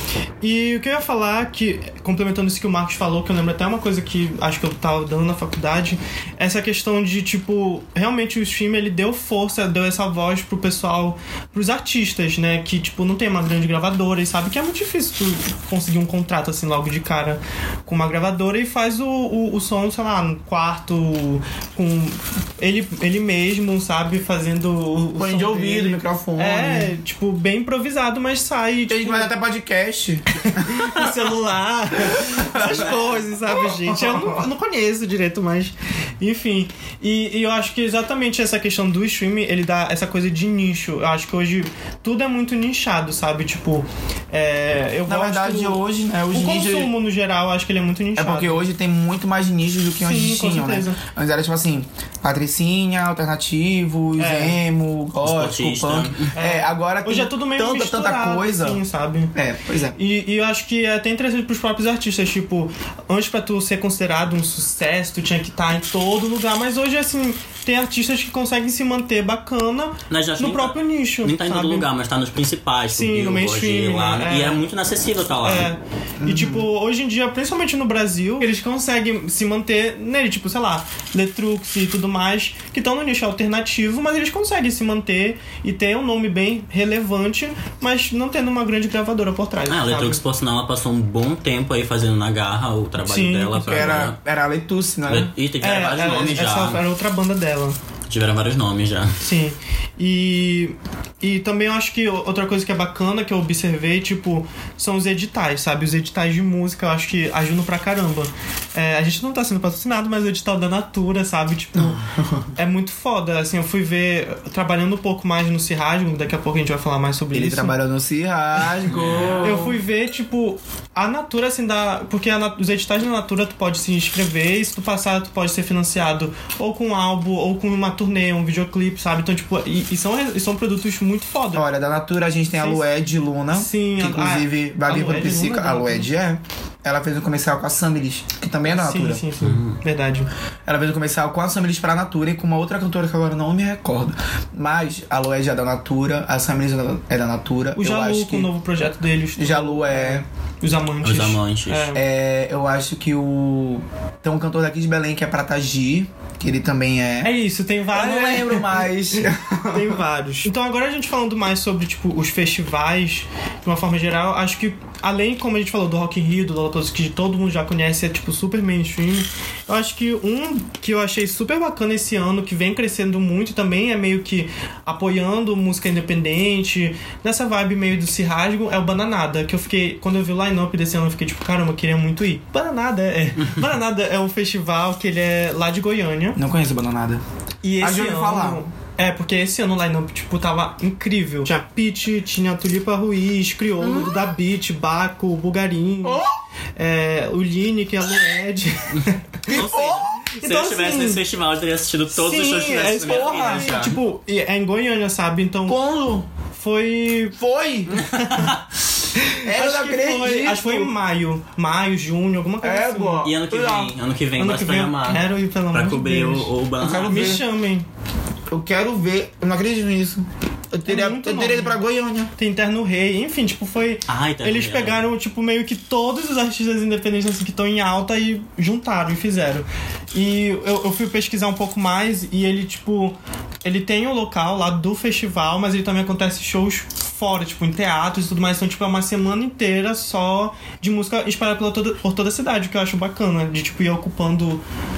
E o que eu ia falar, que complementando isso que o Marcos falou, que eu lembro até uma coisa que acho que eu tava dando na faculdade, essa questão de, tipo, realmente o stream ele deu força, deu essa voz pro pessoal, pros artistas, né? Que, tipo, não tem uma grande gravadora e sabe que é muito difícil tu conseguir um contrato, assim, logo de cara com uma gravadora e faz o, o, o som, sei lá, no quarto, com ele, ele mesmo, sabe? Fazendo o, o Fone som de ouvido, né? dele. microfone. É, tipo, bem improvisado, mas sai, A gente tipo, faz até podcast. no celular, essas coisas, sabe, gente? Eu não, eu não conheço direito, mas. Enfim. E, e eu acho que exatamente essa questão do streaming, ele dá essa coisa de nicho. Eu acho que hoje tudo é muito nichado, sabe? Tipo, é, eu Na gosto- verdade, hoje, né, os o nichos- consumo, no geral, eu acho que ele é muito É nichado. porque hoje tem muito mais nichos do que Sim, antes com tinham, né? certeza. Antes era tipo assim, patricinha, alternativos, É. emo, gótico, Esportista. punk. É. agora tem Hoje é tudo meio tanta, misturado, tanta coisa. assim, sabe? É, pois é. E, e eu acho que é até interessante pros próprios artistas, tipo, antes pra tu ser considerado um sucesso, tu tinha que estar em todo lugar, mas hoje, assim, tem artistas que conseguem se manter bacana Mas já no nem próprio nicho. Nem tá em sabe? todo lugar, mas tá nos principais. tipo, Sim, no Billboard, mainstream, lá. né? E É. é muito inacessível tá lá. É. E tipo, hoje em dia, principalmente no Brasil, eles conseguem se manter nele, tipo, sei lá, Letrux e tudo mais, que estão no nicho alternativo, mas eles conseguem se manter e ter um nome bem relevante, mas não tendo uma grande gravadora por trás. Ah, a sabe? Letrux, por sinal, ela passou um bom tempo aí fazendo na garra o trabalho Sim, dela. Que Pra... era, era a Letuce, né? Le- Ih, tiveram É, vários era- nomes já. essa era outra banda dela. Tiveram vários nomes já. Sim. E, e também eu acho que outra coisa que é bacana que eu observei, tipo, são os editais, sabe? Os editais de música eu acho que ajudam pra caramba. É, a gente não tá sendo patrocinado, mas o edital da Natura, sabe? Tipo, é muito foda. Assim, eu fui ver, trabalhando um pouco mais no Cirrasmo, daqui a pouco a gente vai falar mais sobre Ele isso. trabalhou no Cirrasgo. Eu fui ver, tipo, a Natura, assim, dá. Porque a Na- os editais da Natura tu pode se inscrever e se tu passar, tu pode ser financiado ou com um álbum, ou com uma turnê, um videoclipe, sabe? Então, tipo, e, e são, e são produtos muito foda. Olha, da Natura a gente tem a Sim. Lué de Luna. Sim, que a- inclusive a- vai a vir pro Lué de Luna Psica. é da A Lué de é. Ela fez um comercial com a Samilis, que também é da sim, Natura. sim, sim. Uhum. Verdade. Ela fez um comercial com a Samilis pra Natura e com uma outra cantora que agora eu não me recordo. Mas a Lué já é da Natura, a Samilis é da- é da Natura. O eu Jalu, acho com que. o novo projeto dele, os, Jalu é, os amantes. Os amantes. É. é. Eu acho que o. Tem um cantor daqui de Belém que é Pratagi, que ele também É né? é. isso, tem Eu vários. não lembro mais. Tem vários. Então agora a gente falando mais sobre, tipo, os festivais, de uma forma geral, acho que além, como a gente falou, do Rock in Rio, do Lollapalooza, que todo mundo já conhece, é, tipo, super mainstream, eu acho que um que eu achei super bacana esse ano, que vem crescendo muito também, é meio que apoiando música independente, nessa vibe meio do Cirrasgo, é o Bananada, que eu fiquei, quando eu vi o line-up desse ano, eu fiquei tipo, caramba, eu queria muito ir. Bananada é... Bananada é um festival que ele é lá de Goiânia, não conheço Bananada. e Ah, esse já ouvi ano... falar. É, porque esse ano o line-up, tipo, tava incrível. Tinha Peach, tinha Tulipa Ruiz, Criolo, da Beat, Baco, Bulgarin, é, o Line, que é a Lued. Ou seja, assim, se Então, eu estivesse assim, nesse festival, eu teria assistido todos os shows assim, Sim, que é, tivesse na minha porra. vida já. Tipo, e é em Goiânia, sabe? Então Quando? foi... Foi? É, eu não acho, que foi acredito. acho que foi um- em maio. Maio, junho, alguma coisa assim. Égua. E ano que Olha, vem, ano que vem, Ano vai que se vem eu programar. quero ir, pelo Pra amor de cobrir Deus. o, o ban- Eu quero Me ver. chamem. Eu quero ver. Eu não acredito nisso. Eu teria, É muito eu teria nome. ido pra Goiânia. Tem Terno Rei, enfim, tipo, foi... Ai, tá Eles vendo? pegaram, tipo, meio que todos os artistas independentes assim, que estão em alta e juntaram e fizeram. E eu, eu fui pesquisar um pouco mais e ele, tipo, ele tem um local lá do festival, mas ele também acontece shows fora, tipo, em teatros e tudo mais. Então, tipo, é uma semana inteira só de música espalhada pela toda, por toda a cidade, o que eu acho bacana, de, tipo, ir ocupando